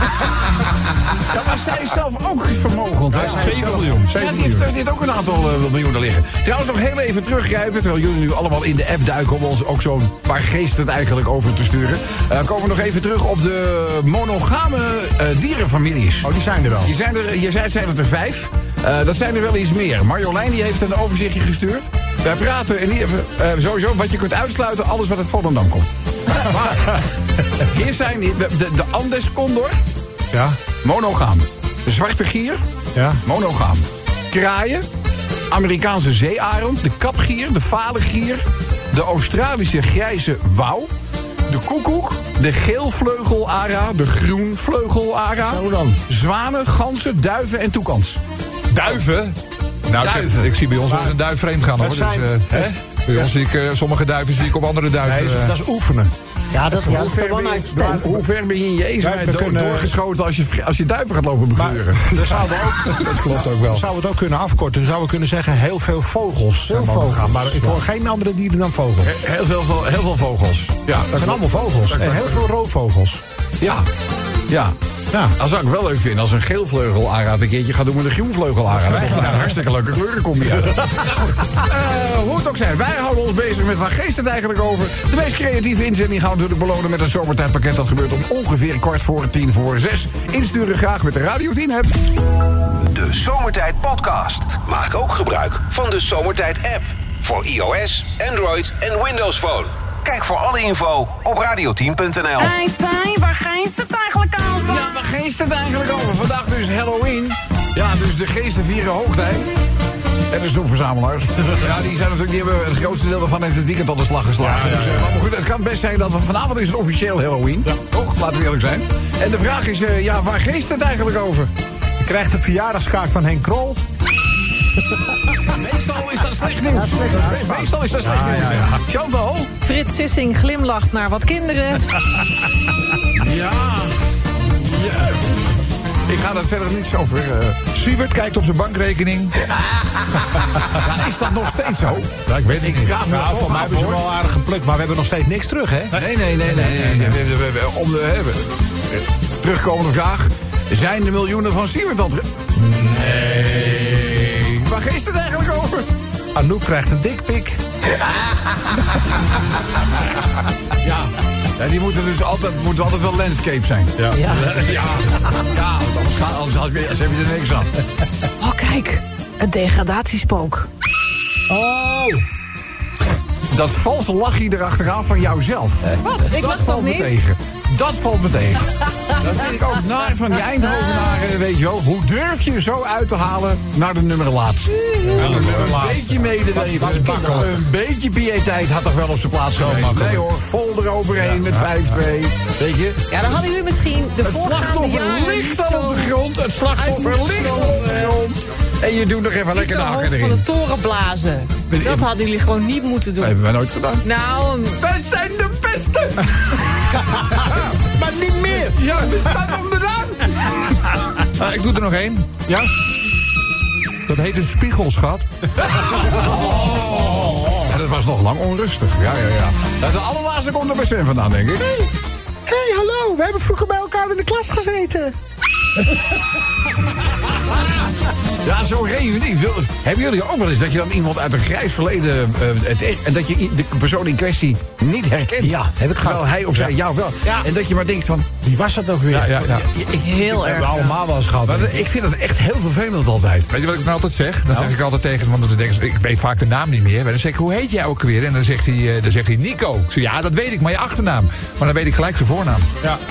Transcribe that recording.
Ja, maar zij is zelf ook vermogend. hè? Zij is 7 zelf- miljoen, Ja, 7 die heeft, die heeft ook een aantal eh, miljoenen liggen. Trouwens, nog heel even teruggrijpen. Terwijl jullie nu allemaal in de app duiken om ons ook zo'n paar geesten eigenlijk over te sturen. Eh, komen we nog even terug op de monogame eh, dierenfamilies. Oh, die zijn er wel. Je, zijn er, je zei het zijn het er vijf. Eh, dat zijn er wel iets meer. Marjolein die heeft een overzichtje gestuurd. Wij praten in ieder geval eh, sowieso wat je kunt uitsluiten, alles wat uit Volendam komt. Maar hier zijn de, de, de Andes Condor, Ja, monogaam. De zwarte gier, ja. monogaam. Kraaien, Amerikaanse zeearend, de kapgier, de valengier... de Australische grijze wauw, de koekoek... de geelvleugelara, de groenvleugelara... Zo dan. zwanen, ganzen, duiven en toekans. Duiven? Nou, ik- Duiven. Ik, zie bij ons wel eens een duif vreemd gaan. Hoor. Het Dus, zijn- eh, bij ons zie ik eh, sommige duiven zie ik op andere duiven. Nee, eh, dat is oefenen. Ja, dat ja, dat is Hoe ver de ben je- one-night-stand. Hoe ver ben je in je eenzaamheid we dood- kunnen- doorgeschoten als je, vri- als je duiven gaat lopen Maar begleuren? dan zouden we ook, dat klopt ook wel. Zou het ook kunnen afkorten? Zouden we kunnen zeggen heel veel vogels? Heel vogels, Maar ik hoor geen andere dieren dan vogels. Het Heel veel, vo- heel veel vogels. Ja, dat zijn allemaal vogels. En heel veel roofvogels. Ja, ja. Ja. Dat zou ik wel leuk vinden als een geelvleugel aanraad een keertje gaat doen met een groenvleugel aanraad. Dat is nou een hartstikke leuke kleurencombi uit. Eh, hoe het ook zijn, wij houden ons bezig met waar geest het eigenlijk over. De meest creatieve inzending gaan we natuurlijk belonen met een zomertijdpakket. Dat gebeurt om ongeveer kwart voor tien voor zes. Insturen graag met de Radio 10 app. De Zomertijd Podcast. Maak ook gebruik van de Zomertijd app. Voor iOS, Android en Windows Phone. Kijk voor alle info op radioteam.nl. Hey Tijn, waar geest het eigenlijk over? Ja, waar geest het eigenlijk over? Vandaag dus Halloween. Ja, dus de geesten vieren hoogtij. En de snoepverzamelaars. Ja, die, zijn natuurlijk, die hebben het grootste deel daarvan heeft het weekend al de slag geslagen. Dus, eh, maar goed, het kan best zijn dat we, vanavond is het officieel Halloween. Toch? Laten we eerlijk zijn. En de vraag is, eh, ja, waar geest het eigenlijk over? Je krijgt een verjaardagskaart van Henk Krol. Meestal is dat slecht nieuws. Meestal is dat slecht nieuws. Chantal? Frits Sissing glimlacht naar wat kinderen. Ja. ja. Ik ga daar verder niets over. eh. Siebert kijkt op zijn bankrekening. Ja, is dat nog steeds zo? Ja, ik weet het Ik niet. vraag me dat Nou, toch voor mij af, hebben ze hoor. wel aardig geplukt, maar we hebben nog steeds niks terug, hè? Nee, nee, nee, nee. nee, nee. We, we, we- we- om de, hè, we- we- terugkomende vraag. Zijn de miljoenen van Siewert al terug? Nee. Waar geest het eigenlijk over? Anouk krijgt een dikpik. Ja, die moeten dus altijd, moeten altijd wel landscape zijn. Ja. Ja. Ja, ja want anders, ga, anders, had je- anders heb je er niks aan. Oh, kijk. Het degradatiespook. Oh. Dat valse lachje erachteraan van jouzelf. Wat? Ik dat lach toch valt me niet? tegen. Dat valt me tegen. Dat vind ik ook naar van die Eindhovenaren, weet je wel. Hoe durf je zo uit te halen naar de nummer laatst? Een beetje medeleven, Wat- wat bakkenlastig. een beetje pietijd had toch wel op zijn plaats geweest. Nee hoor, vol eroverheen met 5-2, weet je. Ja, dan hadden jullie misschien de Het voorgaande slachtoffer jaren ligt niet al zo... op de grond, het slachtoffer Uit moet ligt op de sloven. grond. En je doet nog even Niet lekker zo de hoog hakken van erin. de toren blazen. Ben- Dat hadden jullie gewoon niet moeten Dat doen. hebben wij nooit gedaan. Nou, Wij zijn de beste! Maar niet meer! Ja, we staan onderaan! Ah, ik doe er nog één. Ja? Dat heet een spiegelschat. Ja, dat was nog lang onrustig. Ja, ja, ja. Dat de allerlaatste komt er bij Sven vandaan, denk ik. Hé, hey, hallo, we hebben vroeger bij elkaar in de klas gezeten. Ja, zo'n reunie. Wil- Hebben jullie ook wel eens dat je dan iemand uit een grijs verleden... eh, het e- en dat je i- de persoon in kwestie niet herkent? Ja, heb ik gehad. Terwijl hij of zij jou wel. En dat je maar denkt van... Wie was dat ook weer? Ja, ja, heel We hebben erg. allemaal wel eens gehad. Maar ik vind dat echt heel vervelend altijd. Weet je wat ik dan altijd zeg? Nou? Dan zeg ik altijd tegen hem, want dan denken ze, ik weet vaak de naam niet meer. Maar dan zeg ik, hoe heet jij ook weer? En dan zegt hij, eh, dan zegt hij Nico. Ik zeg, ja, dat weet ik, maar je achternaam. Maar dan weet ik gelijk zijn voornaam. Ja.